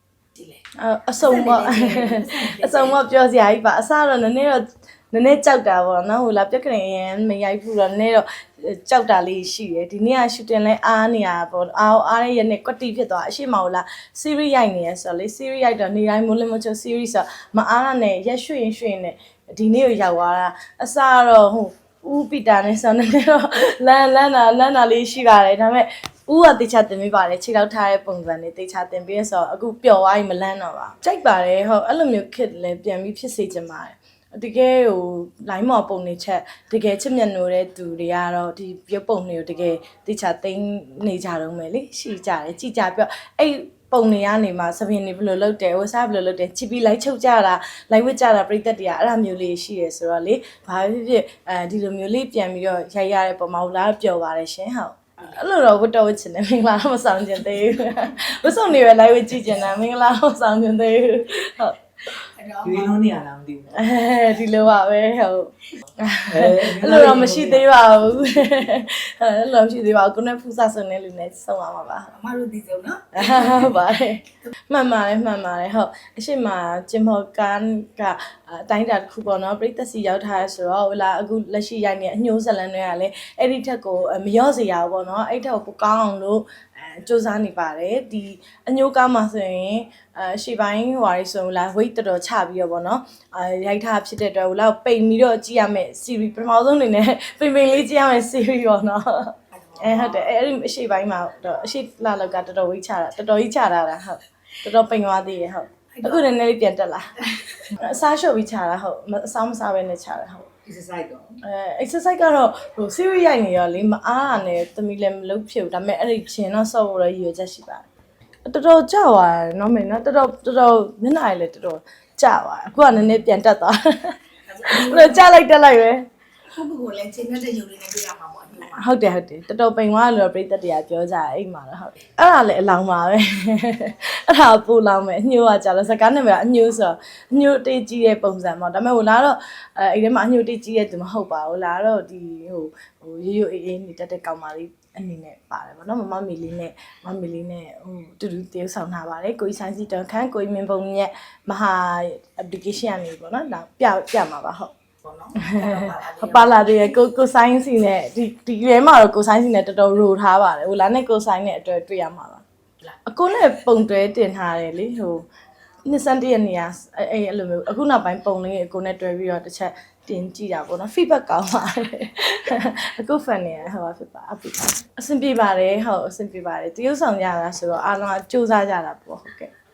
ဒီလေအအစုံပေါ့အစုံပေါ့ပြောစရာကြီးပါအစတော့နည်းနည်းတော့နည်းနည်းကြောက်တာပေါ့နော်ဟိုလာပြက်ကလေးရန်မရိုက်ဘူးတော့နည်းနည်းတော့ကြောက်တာလေးရှိတယ်ဒီနေ့ကရှူတင်လဲအားနေရပေါ့အားအားရရနဲ့ကွက်တီဖြစ်သွားအရှိမဟုတ်လား series ရိုက်နေရဆိုတော့လေ series ရိုက်တော့နေတိုင်းမိုးလင်းမချို series ဆိုမအားရနဲ့ရက်ရွှေ့ရင်ရွှေ့နဲ့ဒီနေ့ကိုရောက်သွားတာအစတော့ဟိုဦးပီတာနဲ့ဆိုတော့နည်းနည်းတော့လန်းလန်းတာလန်းတာလေးရှိပါတယ်ဒါပေမဲ့ ဦးကတေချာတင်ပေးပါတယ်ခြေထောက်ထားတဲ့ပုံစံနဲ့တေချာတင်ပေးရဆိုတော့အခုပျော်သွားပြီမလန်းတော့ပါကြိုက်ပါတယ်ဟုတ်အဲ့လိုမျိုးခစ်လည်းပြန်ပြီးဖြစ်စေချင်ပါတယ်တကယ်ဟို line မော်ပုံနေချက်တကယ်ချစ်မြတ်နိုးတဲ့သူတွေကတော့ဒီရုပ်ပုံတွေကိုတကယ်တေချာသိမ်းနေကြတော့မယ်လေရှိကြတယ်ကြည်ကြပြောအဲ့ပုံနေရနေမှာသပင်နေဘယ်လိုလုပ်တယ်ဝစားဘယ်လိုလုပ်တယ်ချီပြီးလိုက်ချုပ်ကြတာလိုက်ဝစ်ကြတာပြိသက်တွေကအဲ့ဒါမျိုးလေးရှိရဆိုတော့လေဘာဖြစ်ဖြစ်အဲဒီလိုမျိုးလေးပြန်ပြီးတော့ရိုက်ရတဲ့ပုံမှာလာပျော်ပါတယ်ရှင်ဟုတ် အဲ့လိုတော့ဝတ်တော့ဝတ်ချင်တယ်မင်္ဂလာတော့မဆောင်ချင်သေးဘူးဝတ်စုံနေပဲ live ဝတ်ကြည့်ချင်တာမင်္ဂလာတော့မဆောင်ချင်သေးဘူးဟုတ် အဲ့တော့ဒီလိုနေရလားမသိဘူးအဲဒီလိုပါပဲဟုတ်အဲအဲ့လိုတော့မရှိသေးပါဘူးအဲ့လိုမရှိသေးပါဘူးကိုနဲ့ဖူးဆဆုံတဲ့လူနဲ့ဆုံရမှာပါအမတို့ဒီစုံနော်ဟုတ်ပါတယ်မှန်ပါတယ်မှန်ပါတယ်ဟုတ်အရှိမကျင်မော်ကန်ကအတိုင်းတာတစ်ခုပေါ့နော်ပြိသက်စီရောက်ထားရဆိုတော့ဟိုလာအခုလက်ရှိရိုက်နေအညှိုးဇလန်တွေကလည်းအဲ့ဒီထက်ကိုမလျော့စေရဘူးပေါ့နော်အဲ့ထက်ကိုကောင်းအောင်လို့အဲ စူးစမ်းနေပါတယ်ဒီအညိုးကားမှာဆိုရင်အဲရှေ့ပိုင်းဟိုဟာလေးဆိုရင်လာ weight တော်တော်ချပြီးတော့ဗောနော်အဲရိုက်ထားဖြစ်တဲ့အတွက်ဟိုလာပိန်ပြီးတော့ကြည့်ရမယ် series ပထမဆုံးအနေနဲ့ပိန်ပိန်လေးကြည့်ရမယ် series ဗောနော်အဲဟုတ်တယ်အဲ့ဒီအရှေ့ပိုင်းမှာတော့အရှေ့လာလောက်ကတော်တော် weight ချတာတော်တော်ကြီးချတာလားဟုတ်တော်တော်ပိန်သွားသေးရဲ့ဟုတ်အခုနည်းနည်းလေးပြန်တက်လာအစားလျှော့ပြီးချတာဟုတ်မအစားမစားပဲနဲ့ချတာဟုတ် exercise တော့အဲ exercise ကတော့ဟို series ရိုက်နေရောလေမအားရနဲ့တမီလည်းမလုပ်ဖြစ်ဘူးဒါပေမဲ့အဲ့ဒီချင်းတော့ဆော့ဖို့ရရည်ရွယ်ချက်ရှိပါတယ်တော်တော်ကြာသွားတယ်နော်မေနော်တော်တော်တော်တော်မျက်နှာရည်လည်းတော်တော်ကြာသွားတယ်အခုကနည်းနည်းပြန်တက်သွားတယ်ကြာလိုက်တက်လိုက်ပဲဟုတ်ကဲ့လည်းချိန်တဲ့ရုပ်လေးနဲ့တွေ့ရမှာပေါ့အညို့ မှာဟုတ်တယ်ဟုတ်တယ်တော်တော်ပိန်သွားလို့ပြိသက်တရားပြောကြတယ်အိမ်မှာတော့ဟုတ်အဲ့ဒါလည်းအလောင်းပါပဲအဲ့ဒါပူလောင်းမယ်အညို့ကကြာလို့စကားနဲ့ပဲအညို့ဆိုအညို့တေးကြီးတဲ့ပုံစံပေါ့ဒါပေမဲ့ဟိုလာတော့အဲအဲ့ဒီမှာအညို့တေးကြီးတဲ့သူမဟုတ်ပါဘူးလာတော့ဒီဟိုဟိုရိုးရိုးအေးအေးနေတတ်တဲ့ကောင်မလေးအနေနဲ့ပါတယ်ပေါ့နော်မမမီလေးနဲ့မမီလေးနဲ့ဟိုတူတူတရုပ်ဆောင်ထားပါတယ်ကိုကြီးဆိုင်စီတန်ခန့်ကိုကြီးမင်းပုံမြက်မဟာ application ကနေပေါ့နော်ဒါပြပြမှာပါဟုတ် ပေါ့နော်။ပါလာတဲ့ကိုကိုဆိုင်စီနဲ့ဒီဒီရဲမှာတော့ကိုဆိုင်စီနဲ့တော်တော်ရိုထားပါတယ်။ဟိုလာနဲ့ကိုဆိုင်နဲ့အတွက်တွေ့ရမှာပါ။အကိုနဲ့ပုံတွဲတင်ထားတယ်လေဟိုနှစ်စန်တရနေရအဲအဲအဲ့လိုမျိုးအခုနောက်ပိုင်းပုံလေးအကိုနဲ့တွဲပြီးတော့တစ်ချက်တင်ကြည့်တာပေါ့နော် feedback ကောင်းပါတယ်။အခု fan နေရဟိုပါဖြစ်ပါအပိအဆင်ပြေပါတယ်ဟုတ်အဆင်ပြေပါတယ်တရုပ်ဆောင်ကြတာဆိုတော့အားလုံးကစူးစမ်းကြတာပေါ့ဟုတ်ကဲ့